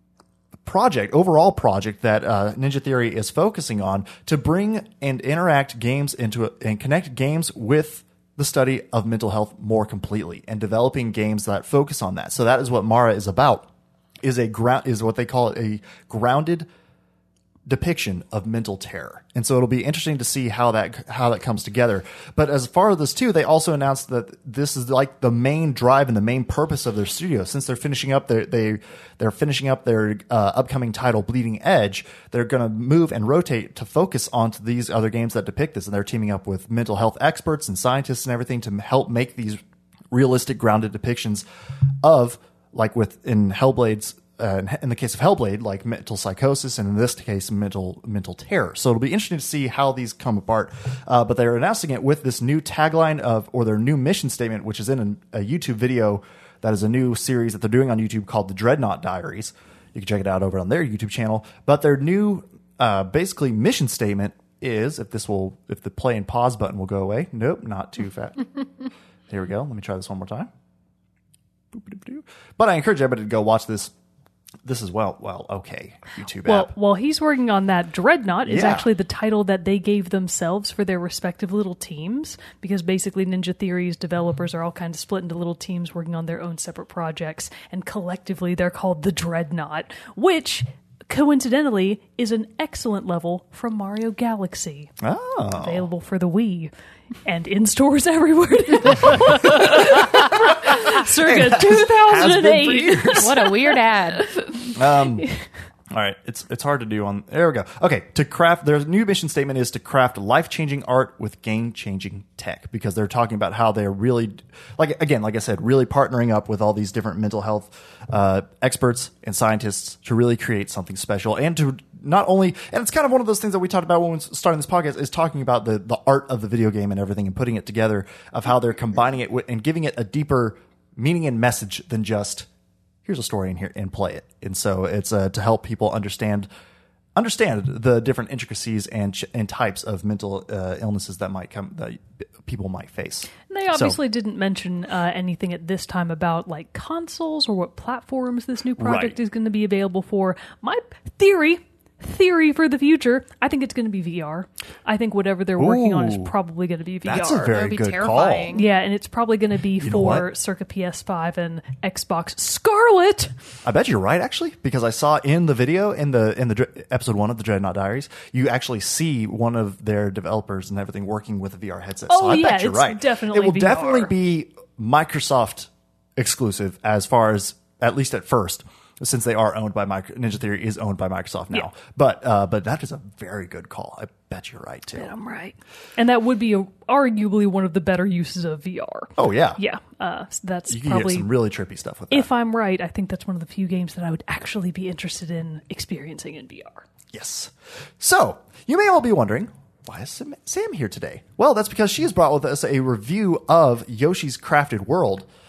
project, overall project that uh, Ninja Theory is focusing on to bring and interact games into a, and connect games with the study of mental health more completely and developing games that focus on that. So that is what Mara is about. Is a ground is what they call it a grounded depiction of mental terror. And so it'll be interesting to see how that how that comes together. But as far as this too, they also announced that this is like the main drive and the main purpose of their studio. Since they're finishing up their they they're finishing up their uh, upcoming title Bleeding Edge, they're going to move and rotate to focus onto these other games that depict this and they're teaming up with mental health experts and scientists and everything to help make these realistic grounded depictions of like with in Hellblade's uh, in the case of Hellblade, like mental psychosis, and in this case, mental mental terror. So it'll be interesting to see how these come apart. Uh, but they're announcing it with this new tagline of, or their new mission statement, which is in a, a, YouTube video that is a new series that they're doing on YouTube called the Dreadnought Diaries. You can check it out over on their YouTube channel. But their new, uh, basically, mission statement is if this will, if the play and pause button will go away. Nope, not too fat. Here we go. Let me try this one more time. But I encourage everybody to go watch this this is well, well, okay. YouTube well, app. while he's working on that, Dreadnought is Yeah. actually the title that they gave themselves for their respective little teams because basically Ninja Theory's developers are all kind of split into little teams working on their own separate projects, and collectively they're called the Dreadnought, which coincidentally is an excellent level from Mario Galaxy, Oh, available for the Wii. And in stores everywhere now. Circa has been for 2008. What a weird ad. Um, all right, it's it's hard to do on. There we go. Okay, to craft their new mission statement is to craft life changing art with game changing tech because they're talking about how they're really like again, like I said, really partnering up with all these different mental health uh, experts and scientists to really create something special and to not only and it's kind of one of those things that we talked about when we starting this podcast is talking about the the art of the video game and everything and putting it together of how they're combining it with, and giving it a deeper meaning and message than just here's a story in here and play it. And so it's uh, to help people understand understand the different intricacies and ch- and types of mental uh, illnesses that might come that people might face. They So- obviously didn't mention uh, anything at this time about like consoles or what platforms this new project Right. is going to be available for. My theory, theory for the future, I think it's going to be VR. I think whatever they're working on is Ooh. probably going to be VR. That's a very be good terrifying. call. yeah, and it's probably going to be know for what? circa PS5 and Xbox Scarlett. I bet you're right, actually, because I saw in the video in the in the dr- episode one of the Dreadnought Diaries, you actually see one of their developers and everything working with a VR headset. so Oh, I yeah, bet you're it's right. definitely it will VR. definitely be Microsoft exclusive as far as at least at first. Since they are owned by Micro, Ninja Theory is owned by Microsoft now, Yeah. but uh, but that is a very good call. I bet you're right too. I'm right, and that would be a, arguably one of the better uses of VR. Oh yeah, Yeah, uh, that's You can probably get some really trippy stuff with that. if I'm right, I think that's one of the few games that I would actually be interested in experiencing in VR. Yes. So, you may all be wondering, why is Sam- Sam here today? Well, that's because she has brought with us a review of Yoshi's Crafted World.